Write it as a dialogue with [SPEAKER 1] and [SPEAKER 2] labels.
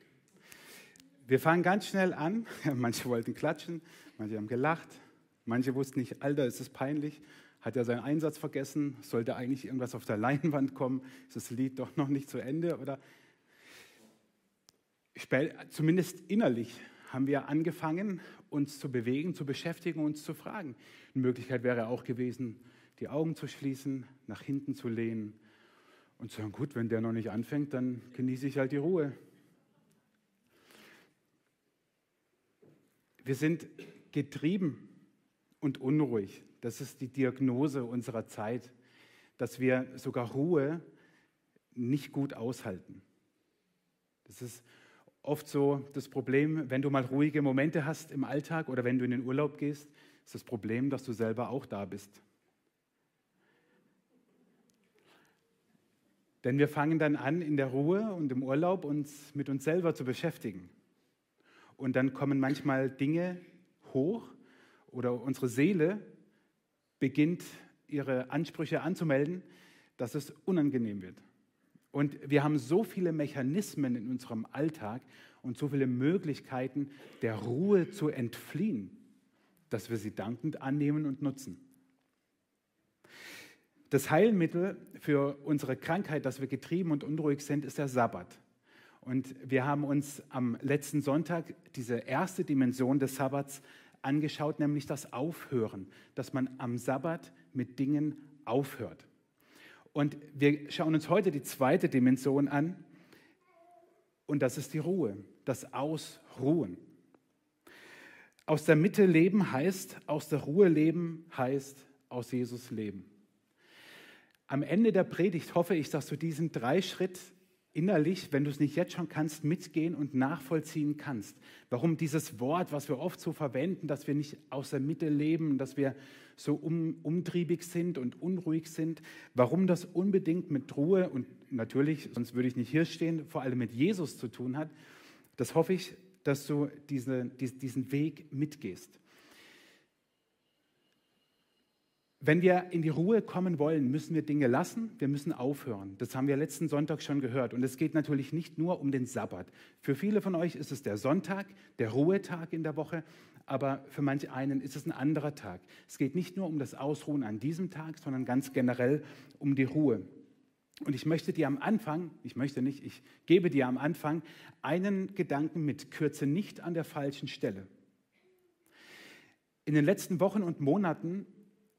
[SPEAKER 1] Wir fangen ganz schnell an. Manche wollten klatschen, manche haben gelacht, manche wussten nicht, Alter, ist es peinlich. Hat er seinen Einsatz vergessen? Sollte eigentlich irgendwas auf der Leinwand kommen? Ist das Lied doch noch nicht zu Ende? Oder zumindest innerlich haben wir angefangen, uns zu bewegen, zu beschäftigen, uns zu fragen. Eine Möglichkeit wäre auch gewesen, die Augen zu schließen, nach hinten zu lehnen und sagen, gut, wenn der noch nicht anfängt, dann genieße ich halt die Ruhe. Wir sind getrieben und unruhig. Das ist die Diagnose unserer Zeit, dass wir sogar Ruhe nicht gut aushalten. Das ist oft so das Problem, wenn du mal ruhige Momente hast im Alltag oder wenn du in den Urlaub gehst, ist das Problem, dass du selber auch da bist. Denn wir fangen dann an, in der Ruhe und im Urlaub uns mit uns selber zu beschäftigen. Und dann kommen manchmal Dinge hoch oder unsere Seele beginnt ihre Ansprüche anzumelden, dass es unangenehm wird. Und wir haben so viele Mechanismen in unserem Alltag und so viele Möglichkeiten, der Ruhe zu entfliehen, dass wir sie dankend annehmen und nutzen. Das Heilmittel für unsere Krankheit, dass wir getrieben und unruhig sind, ist der Sabbat. Und wir haben uns am letzten Sonntag diese erste Dimension des Sabbats angeschaut, nämlich das Aufhören, dass man am Sabbat mit Dingen aufhört. Und wir schauen uns heute die zweite Dimension an, und das ist die Ruhe, das Ausruhen. Aus der Mitte leben heißt, aus der Ruhe leben heißt, aus Jesus leben. Am Ende der Predigt hoffe ich, dass du diesen drei Schritt innerlich, wenn du es nicht jetzt schon kannst, mitgehen und nachvollziehen kannst. Warum dieses Wort, was wir oft so verwenden, dass wir nicht aus der Mitte leben, dass wir so um, umtriebig sind und unruhig sind, warum das unbedingt mit Ruhe und natürlich, sonst würde ich nicht hier stehen, vor allem mit Jesus zu tun hat, das hoffe ich, dass du diese, diesen Weg mitgehst. Wenn wir in die Ruhe kommen wollen, müssen wir Dinge lassen, wir müssen aufhören. Das haben wir letzten Sonntag schon gehört. Und es geht natürlich nicht nur um den Sabbat. Für viele von euch ist es der Sonntag, der Ruhetag in der Woche, aber für manch einen ist es ein anderer Tag. Es geht nicht nur um das Ausruhen an diesem Tag, sondern ganz generell um die Ruhe. Und ich möchte dir am Anfang, ich möchte nicht, ich gebe dir am Anfang einen Gedanken mit, kürze nicht an der falschen Stelle. In den letzten Wochen und Monaten